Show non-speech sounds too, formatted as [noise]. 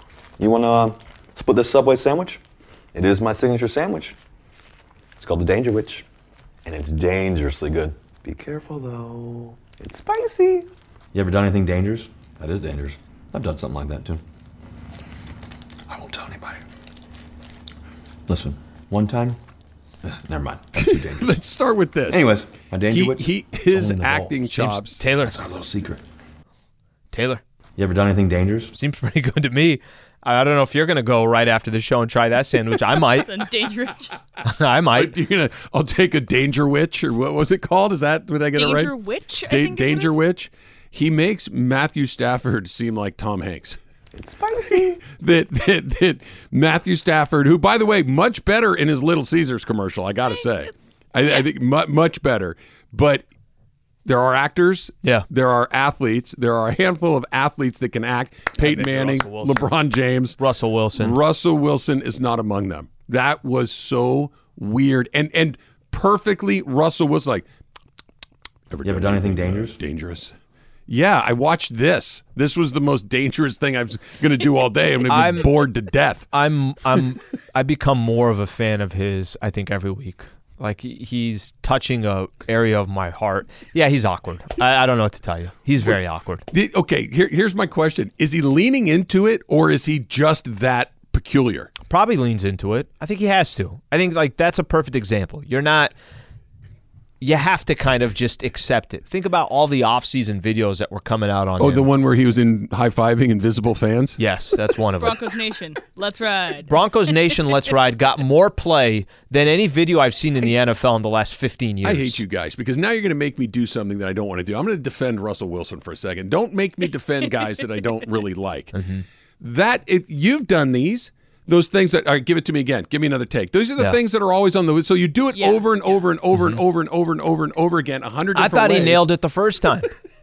you want to uh, split this Subway sandwich? It is my signature sandwich. It's called the Danger Witch, and it's dangerously good. Be careful though, it's spicy. You ever done anything dangerous? That is dangerous. I've done something like that too. I won't tell anybody. Listen, one time, Ugh, never mind. That's [laughs] too dangerous. Let's start with this. Anyways, my Danger he, Witch. he it's his only in the vault. acting chops. Taylor, That's our little secret. Taylor [laughs] You ever done anything dangerous? seems pretty good to me. I I don't know if you're gonna go right after the show and try that sandwich. I might. [laughs] It's a [laughs] dangerous I might. You're gonna, I'll take a danger witch or what was it called? Is that did I get it danger right? witch. I Da- think is what it danger is. witch. He makes Matthew Stafford seem like Tom Hanks. [laughs] that, that that Matthew Stafford, who by the way, much better in his Little Caesars commercial, I gotta say, I, I think mu- much better. But there are actors, Yeah. There are athletes. There are a handful of athletes that can act. Peyton Manning, Russell Wilson. LeBron James, Russell Wilson. Russell Wilson is not among them. That was so weird and and perfectly Russell was like ever, You ever done anything dangerous? dangerous. Yeah, I watched this. This was the most dangerous thing I'm going to do all day. [laughs] I'm going to be I'm- bored to death. I'm I'm I become more of a fan of his. I think every week, like he, he's touching a area of my heart. Yeah, he's awkward. I, I don't know what to tell you. He's very awkward. The- okay, here, here's my question: Is he leaning into it, or is he just that peculiar? Probably leans into it. I think he has to. I think like that's a perfect example. You're not. You have to kind of just accept it. Think about all the off-season videos that were coming out on. Oh, him. the one where he was in high fiving invisible fans. Yes, that's one of them. Broncos Nation. [laughs] Let's ride. Broncos Nation Let's Ride got more play than any video I've seen in the NFL in the last 15 years. I hate you guys because now you're going to make me do something that I don't want to do. I'm going to defend Russell Wilson for a second. Don't make me defend guys that I don't really [laughs] like. Mm-hmm. That is, you've done these. Those things that all right, give it to me again. Give me another take. Those are the Yeah. Mm-hmm. things that are always on the list. So you do it Yeah, over and over and over and over and over and over and over again. A hundred. I thought he nailed it the first time.